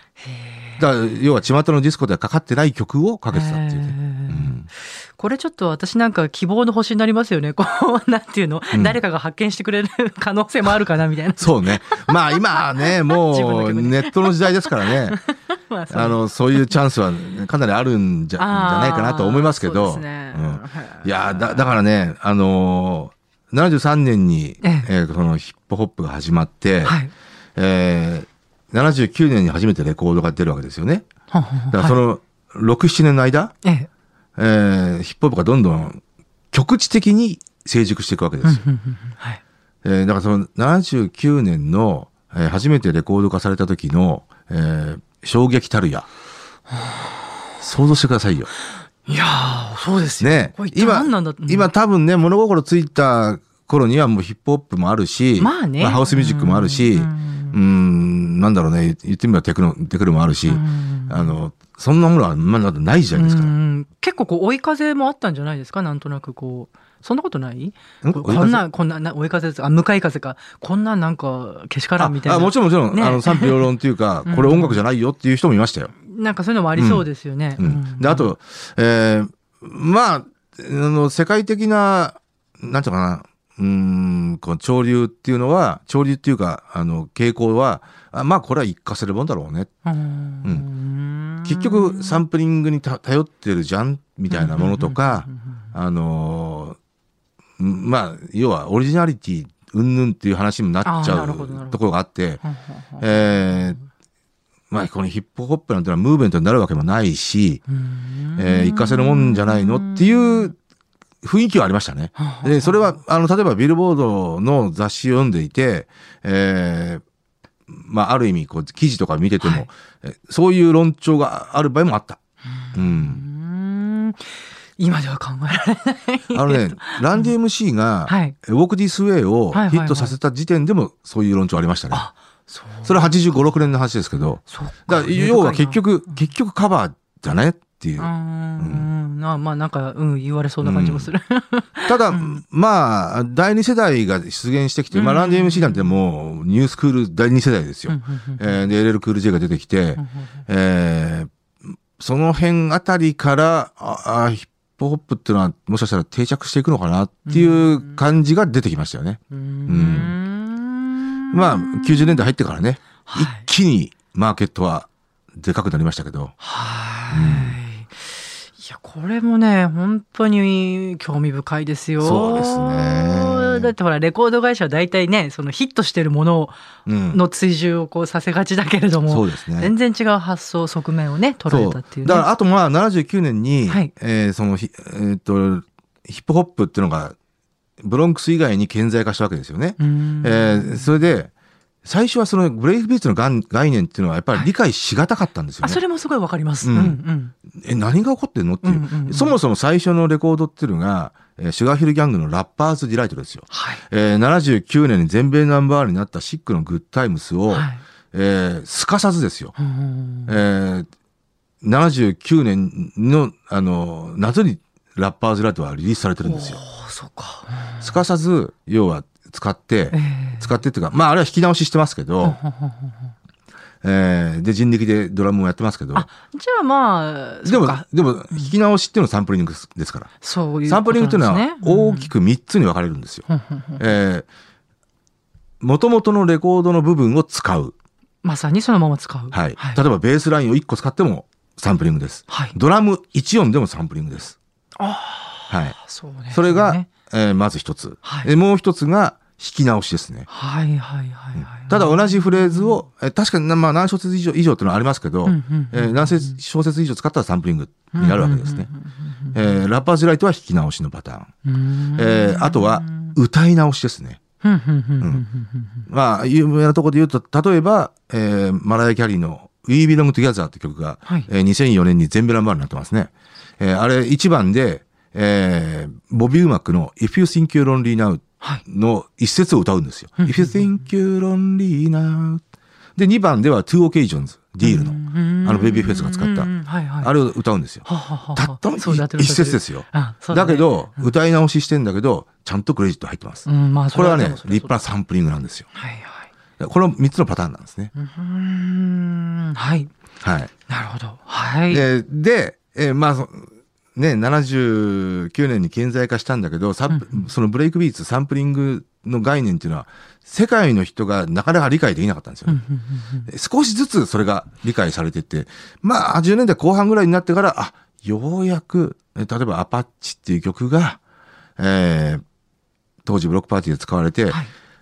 だから、要は、巷のディスコではかかってない曲をかけてたっていうね。これちょっと私なんか希望の星になりますよね。こう、なんていうの、うん誰かが発見してくれる可能性もあるかなみたいな。そうね。まあ、今はね、もう、ネットの時代ですからね。まあそうあの、そういうチャンスはかなりあるんじゃじゃないかなと思いますけど。ねうんいやだ、だからね、あのー73年に、えええーそのヒップホップが始まって、はい。えー79年に初めてレコードが出るわけですよね。だからその6、7年の間、ええ。えーヒップホップがどんどん局地的に成熟していくわけですよ。はい。えーだからその79年の、えー初めてレコード化された時の、えー衝撃たるや。想像してくださいよ。いやー、そうですよ。ね今今多分ね、物心ついた頃にはもうヒップホップもあるし、まあねハウスミュージックもあるし、ううんーん、なんだろうね、言ってみればテクノ、テクノもあるし、うん。あの、そんなものはまだない時代ですか。結構こう追い風もあったんじゃないですか？なんとなくこう。そんなことない？んここんなこんなな追い風ですあ向かい風か。こんななんかけしからあんみたいな。あもちろんもちろん、ね。あの賛否両論っていうか、うん。これ音楽じゃないよっていう人もいましたよ。なんかそういうのもありそうですよね。うん。で、あと、えーまあ、あの、世界的な、なんていうのかな、うーん、この潮流っていうのは、潮流っていうか、あの、傾向は、あまあ、これは一過せるもんだろうね。うん。結局、サンプリングにた頼ってるじゃん、みたいなものとか、あのーんまあ、要は、オリジナリティ、うんぬんっていう話にもなっちゃうところがあって、うんえーまあ、このヒップホップなんてのはムーブメントになるわけもないし、うん。えー、一過せるもんじゃないのっていう雰囲気はありましたね。で、それは、あの、例えばビルボードの雑誌を読んでいて、えーまあ、ある意味、こう、記事とか見てても、はいえそういう論調がある場合もあった。う。うんん今では考えられない。あのね、ランディ MC が、はいウォークディスウェイをはいはいはいヒットさせた時点でもそういう論調ありましたね。あそうそれは85、6年の話ですけど、そうかだから要は結局、結局カバーじゃねっていうう。んなまあなんかうん言われそうな感じもする。ただ、まあ、第二世代が出現してきて、まあ、ランディ MC なんてもう、ニュースクール第二世代ですよ。えーで、LL クール J が出てきて、えーその辺あたりから、ああ、ヒップホップっていうのは、もしかしたら定着していくのかなっていう感じが出てきましたよね。うんまあ、90年代入ってからね、はい一気にマーケットはでかくなりましたけど。はい。いや、これもね、本当に興味深いですよ。そうですねだってほら、レコード会社は大体ね、そのヒットしてるものうん。の追従をこうさせがちだけれども、そうですね。全然違う発想、側面をね、捉えたっていうね。だから、あとまあ、79年に、はいえーそのヒ、えーっと、ヒップホップっていうのが、ブロンクス以外に顕在化したわけですよね。うんえーそれで、最初はそのブレイクビーツの概念っていうのはやっぱり理解しがたかったんですよあ、ね。それもすごいわかります。ううんんうん。え、何が起こってんのっていう,、うんうんうんそもそも最初のレコードっていうのが、えーシュガーヒルギャングのラッパーズ・ディライトですよ。はい。えー79年に全米ナンバーワンになったシックのグッタイムスを、はいえーすかさずですよ。うんえー79年の、あの、夏にラッパーズ・ディライトはリリースされてるんですよ。そうか。すかさず、要は使って、ええ使ってっていうか、まああれは弾き直ししてますけど、えーで人力でドラムもやってますけど、あ、じゃあまあ、でもでも弾き直しっていうのはサンプリングですから。そういうサンプリングっていうのは大きく。く3つに分かれるんですよ。えー、元々のレコードの部分を使う。まさにそのまま使う。はい。はい。例えばベースラインを1個使ってもサンプリングです。はいドラム1音でもサンプリングです。あはい。そうね。それが、えーまず一つ。はいでもう一つが弾き直しですね。はいはいはいはい。ただ同じフレーズを、えー確かになまあ何小節以上以上っていうのはありますけど、えー何節小節以上使ったらサンプリングになるわけですね。えーラッパーズライトは弾き直しのパターン。うんえーあとは歌い直しですね。うんまあ、有名なところで言うと、例えば、えーマライア・キャリーの We Belong Together って曲が、はいえー2004年に全米ナンバーになってますね。えーあれ1番で、えーボビー・ウマックの If You Think You're Lonely Now はい。の一節を歌うんですよ。うん If you think you're lonely now で、2番では Two Occasions、ディールの、あのベビーフェイスが使った、うんはいはい。あれを歌うんですよ。ははははたったの一節ですよ。あそうねだけど、歌い直ししてんだけど、ちゃんとクレジット入ってます。うん、まあ、これはね、立派なサンプリングなんですよ。はいはい。この3つのパターンなんですね。うーん、はい。はい。なるほど。はい。で、で、えーまあ、そね、79年に顕在化したんだけど、そのブレイクビーツ、サンプリングの概念っていうのは、世界の人がなかなか理解できなかったんですよね。少しずつそれが理解されてって、まあ、80年代後半ぐらいになってから、あ、ようやく、え例えばアパッチっていう曲が、えー当時ブロックパーティーで使われて、はい。